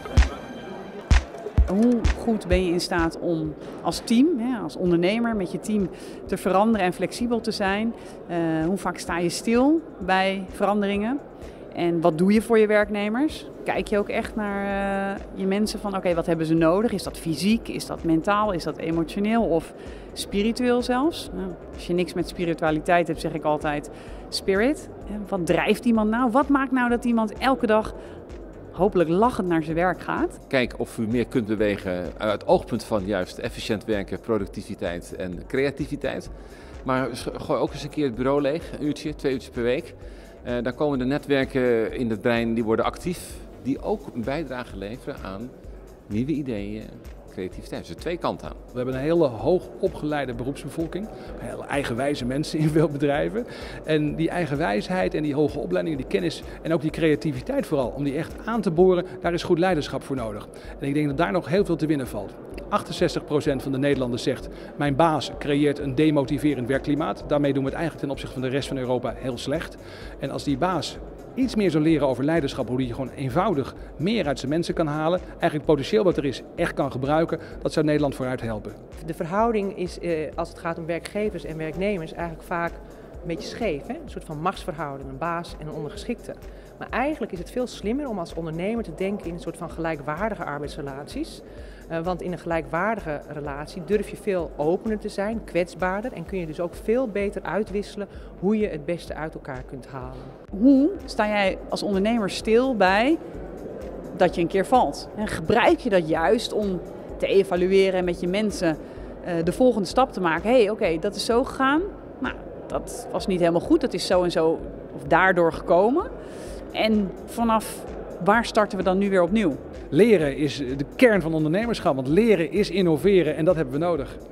Hoe goed ben je in staat om als team, als ondernemer met je team te veranderen en flexibel te zijn? Uh, hoe vaak sta je stil bij veranderingen? En wat doe je voor je werknemers? Kijk je ook echt naar uh, je mensen van oké, wat hebben ze nodig? Is dat fysiek? Is dat mentaal? Is dat emotioneel of spiritueel zelfs? Nou, als je niks met spiritualiteit hebt, zeg ik altijd spirit. Wat drijft iemand nou? Wat maakt nou dat iemand elke dag hopelijk lachend naar zijn werk gaat. Kijk of u meer kunt bewegen uit het oogpunt van juist efficiënt werken, productiviteit en creativiteit. Maar gooi ook eens een keer het bureau leeg, een uurtje, twee uurtjes per week. Uh, dan komen de netwerken in het brein, die worden actief, die ook een bijdrage leveren aan nieuwe ideeën, creativiteit. Dus twee kanten aan. We hebben een hele hoog opgeleide beroepsbevolking. Hele eigenwijze mensen in veel bedrijven. En die eigenwijsheid en die hoge opleiding, die kennis en ook die creativiteit vooral, om die echt aan te boren, daar is goed leiderschap voor nodig. En ik denk dat daar nog heel veel te winnen valt. 68% van de Nederlanders zegt: Mijn baas creëert een demotiverend werkklimaat. Daarmee doen we het eigenlijk ten opzichte van de rest van Europa heel slecht. En als die baas iets meer zou leren over leiderschap, hoe die gewoon eenvoudig meer uit zijn mensen kan halen, eigenlijk potentieel wat er is echt kan gebruiken, dat zou Nederland vooruit helpen. De verhouding is, eh, als het gaat om werkgevers en werknemers, eigenlijk vaak een beetje scheef. Hè? Een soort van machtsverhouding, een baas en een ondergeschikte. Maar eigenlijk is het veel slimmer om als ondernemer te denken in een soort van gelijkwaardige arbeidsrelaties. Uh, want in een gelijkwaardige relatie durf je veel opener te zijn, kwetsbaarder en kun je dus ook veel beter uitwisselen hoe je het beste uit elkaar kunt halen. Hoe sta jij als ondernemer stil bij dat je een keer valt? En gebruik je dat juist om te evalueren en met je mensen uh, de volgende stap te maken? Hé, hey, oké, dat is zo gegaan. Nou, dat was niet helemaal goed. Dat is zo en zo of daardoor gekomen. En vanaf waar starten we dan nu weer opnieuw? Leren is de kern van ondernemerschap, want leren is innoveren en dat hebben we nodig.